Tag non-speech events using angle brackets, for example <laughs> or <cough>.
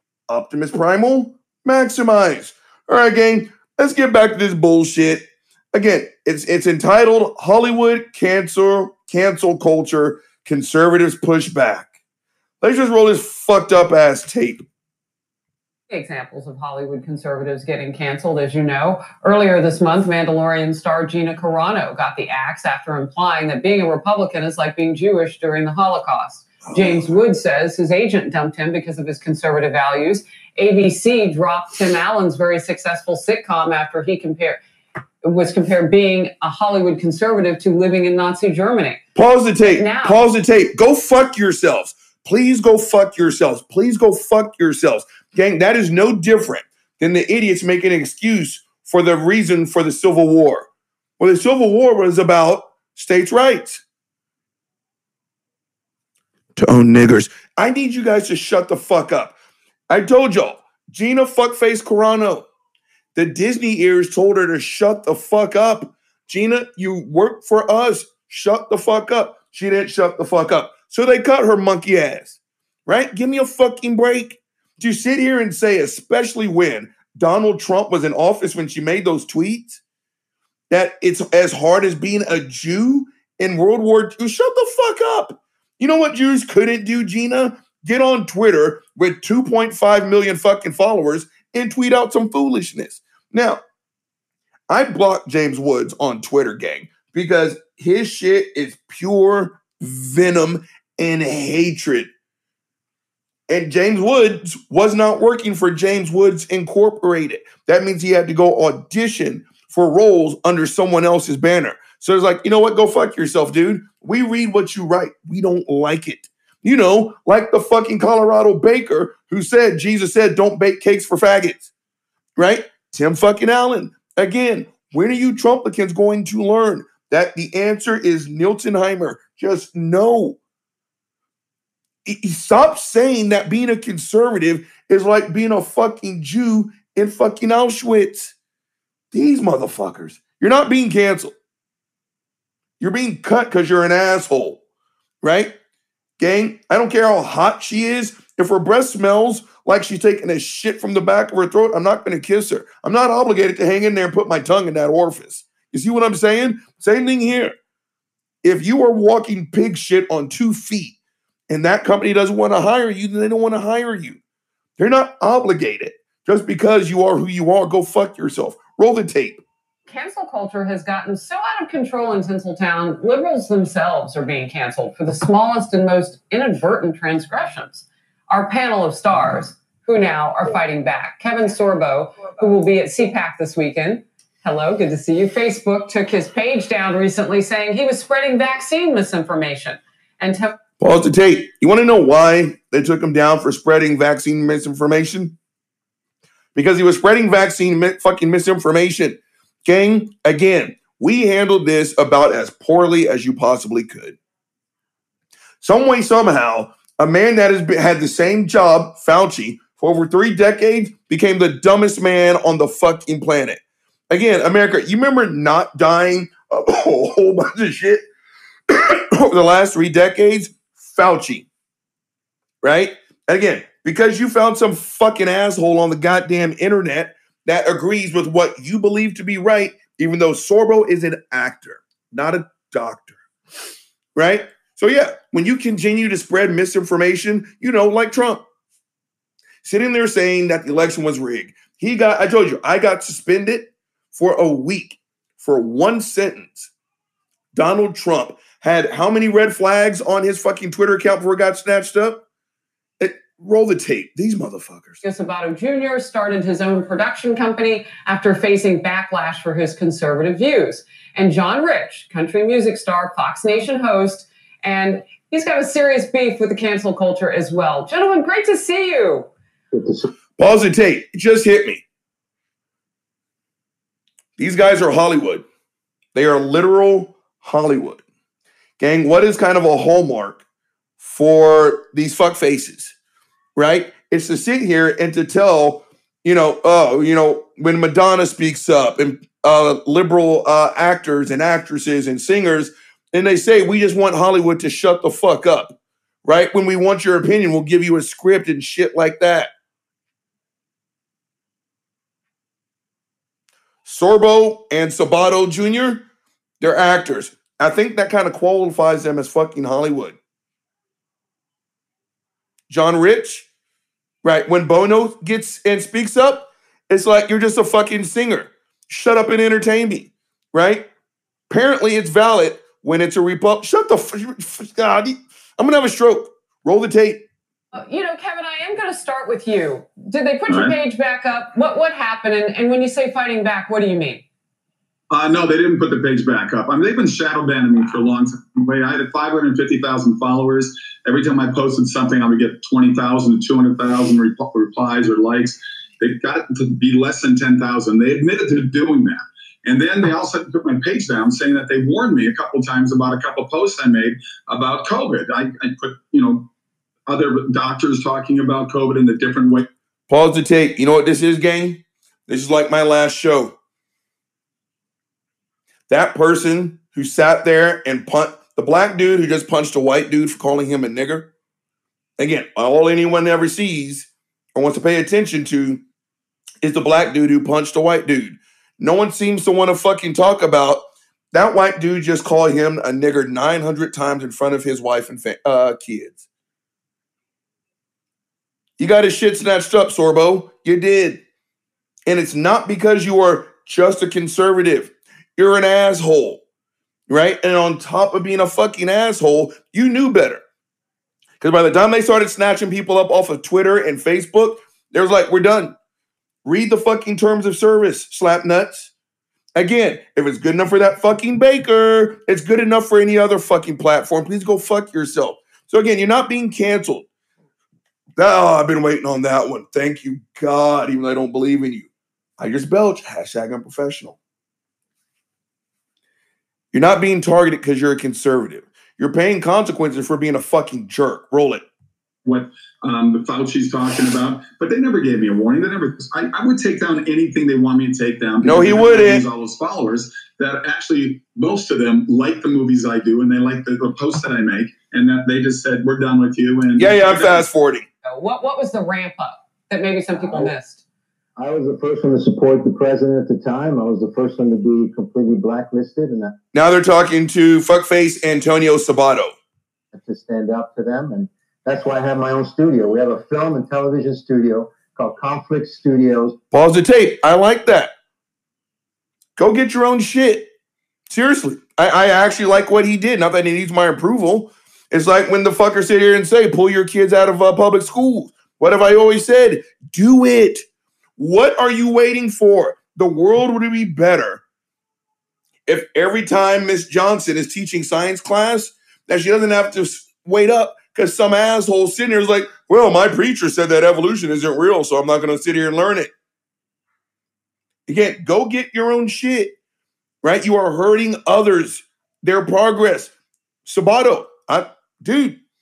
Optimus Primal, maximize. All right, gang, let's get back to this bullshit. Again, it's it's entitled Hollywood Cancel Cancel Culture Conservatives Push Back. Let's just roll this fucked up ass tape. examples of Hollywood conservatives getting canceled, as you know. Earlier this month, Mandalorian star Gina Carano got the axe after implying that being a Republican is like being Jewish during the Holocaust. James Wood says his agent dumped him because of his conservative values. ABC dropped Tim Allen's very successful sitcom after he compared was compared being a Hollywood conservative to living in Nazi Germany. Pause the tape. Now- Pause the tape. Go fuck yourselves. Please go fuck yourselves. Please go fuck yourselves. Gang, that is no different than the idiots making an excuse for the reason for the Civil War. Well, the Civil War was about states' rights. To own niggers. I need you guys to shut the fuck up. I told y'all, Gina fuckface Carano. The Disney ears told her to shut the fuck up. Gina, you work for us. Shut the fuck up. She didn't shut the fuck up. So they cut her monkey ass. Right? Give me a fucking break. To sit here and say, especially when Donald Trump was in office when she made those tweets, that it's as hard as being a Jew in World War II. Shut the fuck up. You know what Jews couldn't do, Gina? Get on Twitter with 2.5 million fucking followers and tweet out some foolishness. Now, I blocked James Woods on Twitter, gang, because his shit is pure venom and hatred. And James Woods was not working for James Woods Incorporated. That means he had to go audition for roles under someone else's banner. So it's like, you know what? Go fuck yourself, dude. We read what you write. We don't like it. You know, like the fucking Colorado baker who said, Jesus said, don't bake cakes for faggots, right? Tim fucking Allen. Again, when are you Trumplicans going to learn that the answer is Niltonheimer? Just no. Stop saying that being a conservative is like being a fucking Jew in fucking Auschwitz. These motherfuckers. You're not being canceled. You're being cut because you're an asshole, right? Gang, I don't care how hot she is. If her breath smells like she's taking a shit from the back of her throat, I'm not going to kiss her. I'm not obligated to hang in there and put my tongue in that orifice. You see what I'm saying? Same thing here. If you are walking pig shit on two feet and that company doesn't want to hire you, then they don't want to hire you. They're not obligated. Just because you are who you are, go fuck yourself. Roll the tape. Cancel culture has gotten so out of control in Tinseltown, liberals themselves are being canceled for the smallest and most inadvertent transgressions. Our panel of stars, who now are fighting back. Kevin Sorbo, who will be at CPAC this weekend. Hello, good to see you. Facebook took his page down recently saying he was spreading vaccine misinformation. And te- Pause the tape. You want to know why they took him down for spreading vaccine misinformation? Because he was spreading vaccine mi- fucking misinformation. Gang, again, we handled this about as poorly as you possibly could. Some way, somehow, a man that has been, had the same job, Fauci, for over three decades became the dumbest man on the fucking planet. Again, America, you remember not dying a <laughs> whole bunch of shit over <coughs> the last three decades? Fauci, right? And again, because you found some fucking asshole on the goddamn internet that agrees with what you believe to be right, even though Sorbo is an actor, not a doctor, right? So, yeah, when you continue to spread misinformation, you know, like Trump, sitting there saying that the election was rigged, he got, I told you, I got suspended for a week for one sentence. Donald Trump had how many red flags on his fucking Twitter account before it got snatched up? Roll the tape. These motherfuckers. Sabato Jr. started his own production company after facing backlash for his conservative views. And John Rich, country music star, Fox Nation host, and he's got a serious beef with the cancel culture as well. Gentlemen, great to see you. Pause the tape. It just hit me. These guys are Hollywood. They are literal Hollywood. Gang, what is kind of a hallmark for these fuck faces, right? It's to sit here and to tell, you know, oh, you know, when Madonna speaks up and uh, liberal uh, actors and actresses and singers, and they say, we just want Hollywood to shut the fuck up, right? When we want your opinion, we'll give you a script and shit like that. Sorbo and Sabato Jr., they're actors. I think that kind of qualifies them as fucking Hollywood. John Rich, right? When Bono gets and speaks up, it's like you're just a fucking singer. Shut up and entertain me, right? Apparently, it's valid when it's a republic. Shut the f- God. I'm gonna have a stroke. Roll the tape. Uh, you know, Kevin, I am going to start with you. Did they put your All right. page back up? What what happened? And, and when you say fighting back, what do you mean? Uh, no, they didn't put the page back up. I mean, they've been shadow banning me for a long time. I had 550,000 followers. Every time I posted something, I would get 20,000 to 200,000 rep- replies or likes. They've got to be less than 10,000. They admitted to doing that. And then they also took my page down, saying that they warned me a couple times about a couple posts I made about COVID. I, I put, you know, other doctors talking about COVID in a different way. Pause the tape. You know what this is, gang? This is like my last show. That person who sat there and punt The black dude who just punched a white dude for calling him a nigger. Again, all anyone ever sees or wants to pay attention to is the black dude who punched a white dude. No one seems to want to fucking talk about that white dude just called him a nigger 900 times in front of his wife and fa- uh, kids. You got his shit snatched up, Sorbo. You did. And it's not because you are just a conservative. You're an asshole, right? And on top of being a fucking asshole, you knew better. Because by the time they started snatching people up off of Twitter and Facebook, they was like, we're done. Read the fucking terms of service, slap nuts. Again, if it's good enough for that fucking baker, it's good enough for any other fucking platform. Please go fuck yourself. So again, you're not being canceled. Oh, I've been waiting on that one. Thank you, God, even though I don't believe in you. I just belch. Hashtag unprofessional. You're not being targeted because you're a conservative. You're paying consequences for being a fucking jerk. Roll it. what um, the Fauci's talking about, but they never gave me a warning. They never. I, I would take down anything they want me to take down. No, he wouldn't. All those followers that actually, most of them like the movies I do, and they like the, the posts that I make, and that they just said, "We're done with you." And Yeah, yeah, I'm fast forwarding. What what was the ramp up that maybe some people missed? I was the first one to support the president at the time. I was the first one to be completely blacklisted, and I Now they're talking to fuckface Antonio Sabato. to stand up to them. And that's why I have my own studio. We have a film and television studio called Conflict Studios. Pause the tape. I like that. Go get your own shit. Seriously. I, I actually like what he did. Not that he needs my approval. It's like when the fuckers sit here and say, pull your kids out of uh, public schools. What have I always said? Do it. What are you waiting for? The world would be better if every time Miss Johnson is teaching science class, that she doesn't have to wait up because some asshole sitting here is like, well, my preacher said that evolution isn't real, so I'm not going to sit here and learn it. Again, go get your own shit, right? You are hurting others, their progress. Sabato, I, dude,